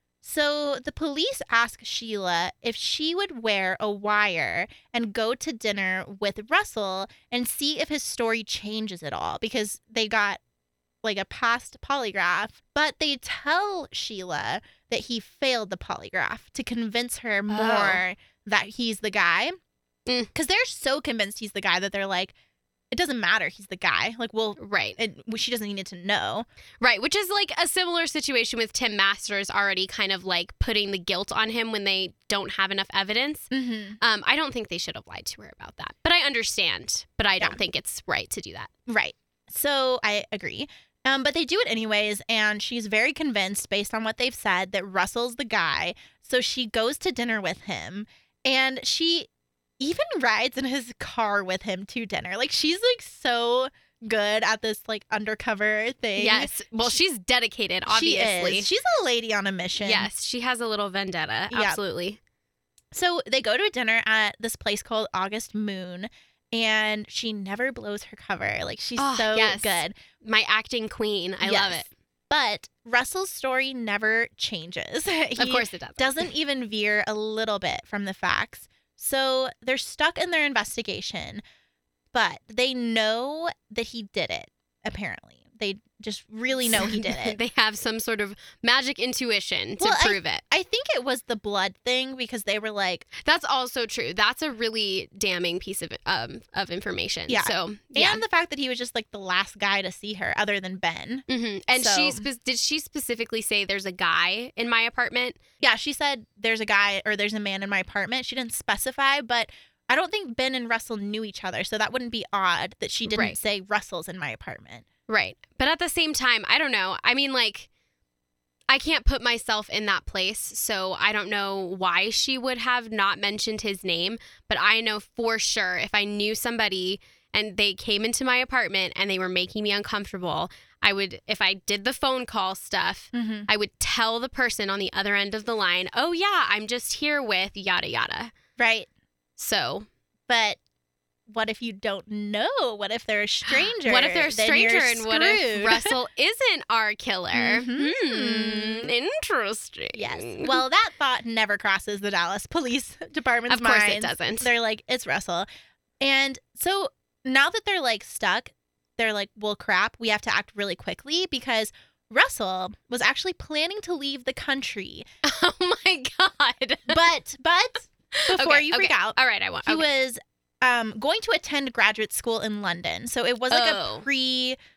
So the police ask Sheila if she would wear a wire and go to dinner with Russell and see if his story changes at all because they got like a past polygraph, but they tell Sheila that he failed the polygraph to convince her more that he's the guy. Mm. Because they're so convinced he's the guy that they're like, it doesn't matter. He's the guy. Like, well, Right. it, she doesn't need to know. Right, which is like a similar situation with Tim Masters already kind of like putting the guilt on him when they don't have enough evidence. Mm-hmm. Um, I don't think they should have lied to her about that. But I understand, but I Yeah. don't think it's right to do that. Right. So I agree. Um, but they do it anyways, and she's very convinced based on what they've said that Russell's the guy. So she goes to dinner with him, and she even rides in his car with him to dinner. Like she's like so good at this like undercover thing. Yes. Well, she's dedicated, She obviously. is. She's a lady on a mission. yes, she has a little vendetta. Yeah. Absolutely. So they go to a dinner at this place called August Moon, and she never blows her cover. Like she's Oh, so yes. good. My acting queen. I love Yes. it. But Russell's story never changes. he of course it does. doesn't even veer a little bit from the facts. So they're stuck in their investigation, but they know that he did it, apparently. They just really know he did it. they have some sort of magic intuition to Well, I- prove it. I think it was the blood thing because they were like, That's also true. That's a really damning piece of um of information. Yeah. So and yeah. the fact that he was just like the last guy to see her other than Ben. hmm And So- she spe- did she specifically say there's a guy in my apartment? Yeah, she said there's a guy or there's a man in my apartment. She didn't specify, but I don't think Ben and Russell knew each other, so that wouldn't be odd that she didn't Right. say Russell's in my apartment. Right. But at the same time, I don't know. I mean, like, I can't put myself in that place. So I don't know why she would have not mentioned his name. But I know for sure if I knew somebody and they came into my apartment and they were making me uncomfortable, I would, if I did the phone call stuff, Mm-hmm. I would tell the person on the other end of the line, oh, yeah, I'm just here with yada yada. Right. So But what if you don't know? What if they're a stranger? What if they're a Then you're stranger and what if screwed. Russell isn't our killer? Mhm. Hmm, interesting. Yes. Well, that thought never crosses the Dallas Police Department's of course minds. it doesn't. They're like, it's Russell. And so now that they're like stuck, they're like, well, crap, we have to act really quickly because Russell was actually planning to leave the country. oh my god. But, but before Okay, you freak okay. out, All right, I won't. he okay. was um, going to attend graduate school in London. So it was like Oh. a pre